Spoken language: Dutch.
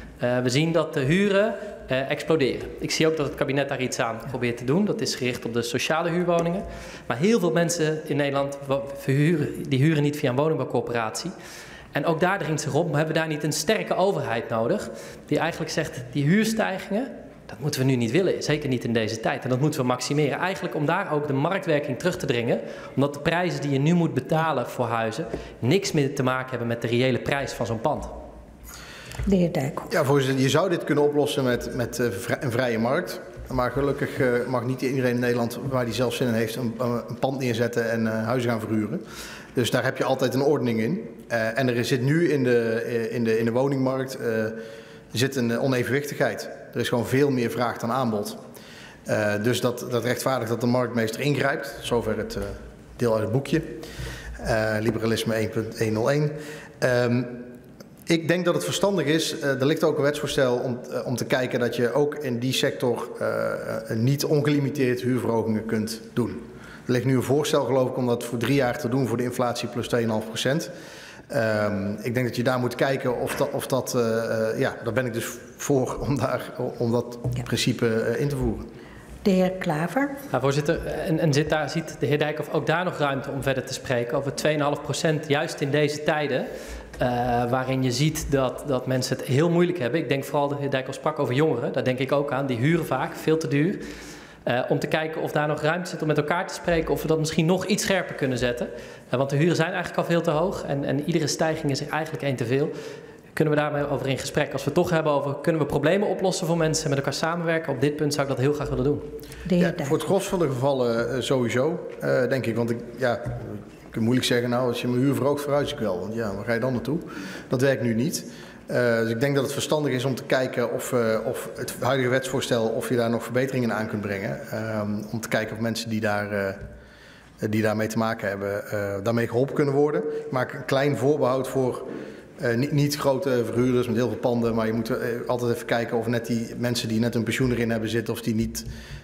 Uh, we zien dat de huren uh, exploderen. Ik zie ook dat het kabinet daar iets aan probeert te doen. Dat is gericht op de sociale huurwoningen. Maar heel veel mensen in Nederland verhuren, die huren niet via een woningbouwcorporatie. En ook daar dringt zich op, we hebben daar niet een sterke overheid nodig, die eigenlijk zegt, die huurstijgingen, dat moeten we nu niet willen, zeker niet in deze tijd. En dat moeten we maximeren. Eigenlijk om daar ook de marktwerking terug te dringen, omdat de prijzen die je nu moet betalen voor huizen niks meer te maken hebben met de reële prijs van zo'n pand. De heer Dijk. Ja, voorzitter, je zou dit kunnen oplossen met, met eh, een vrije markt. Maar gelukkig uh, mag niet iedereen in Nederland, waar die zelf zin in heeft, een, een pand neerzetten en huizen gaan verhuren. Dus daar heb je altijd een ordening in. En er zit nu in de, in de, in de woningmarkt zit een onevenwichtigheid. Er is gewoon veel meer vraag dan aanbod. dus dat, dat rechtvaardigt dat de marktmeester ingrijpt. Zover het deel uit het boekje. liberalisme 1.101. Um, ik denk dat het verstandig is, er ligt ook een wetsvoorstel om, om te kijken dat je ook in die sector niet ongelimiteerd huurverhogingen kunt doen. Er ligt nu een voorstel geloof ik om dat voor drie jaar te doen voor de inflatie plus 2,5 procent. Um, ik denk dat je daar moet kijken of dat, of dat ja, daar ben ik dus voor om, daar, om dat ja. principe in te voeren. De heer Klaver. Ja, voorzitter, en, en zit daar, ziet de heer Dijkhoff ook daar nog ruimte om verder te spreken over 2,5 procent, juist in deze tijden? Uh, waarin je ziet dat, dat mensen het heel moeilijk hebben. Ik denk vooral, de heer Dijkhoff sprak over jongeren, daar denk ik ook aan. Die huren vaak, veel te duur. Uh, om te kijken of daar nog ruimte zit om met elkaar te spreken, of we dat misschien nog iets scherper kunnen zetten. Uh, want de huren zijn eigenlijk al veel te hoog en, en iedere stijging is eigenlijk één te veel. Kunnen we daarmee over in gesprek? Als we het toch hebben over kunnen we problemen oplossen voor mensen en met elkaar samenwerken? Op dit punt zou ik dat heel graag willen doen. Ja, voor het gros van de gevallen sowieso, denk ik. Want ik, ja, je kunt moeilijk zeggen, nou, als je mijn huur verhoogt, verhuis ik wel. Want ja, waar ga je dan naartoe? Dat werkt nu niet. Uh, dus ik denk dat het verstandig is om te kijken of, uh, of het huidige wetsvoorstel, of je daar nog verbeteringen aan kunt brengen. Uh, om te kijken of mensen die, daar, eh, die daarmee te maken hebben, daarmee geholpen kunnen worden. Ik maak een klein voorbehoud voor niet, niet, grote verhuurders met heel veel panden, maar je moet altijd even kijken of net die mensen die net een pensioen erin hebben zitten, of die niet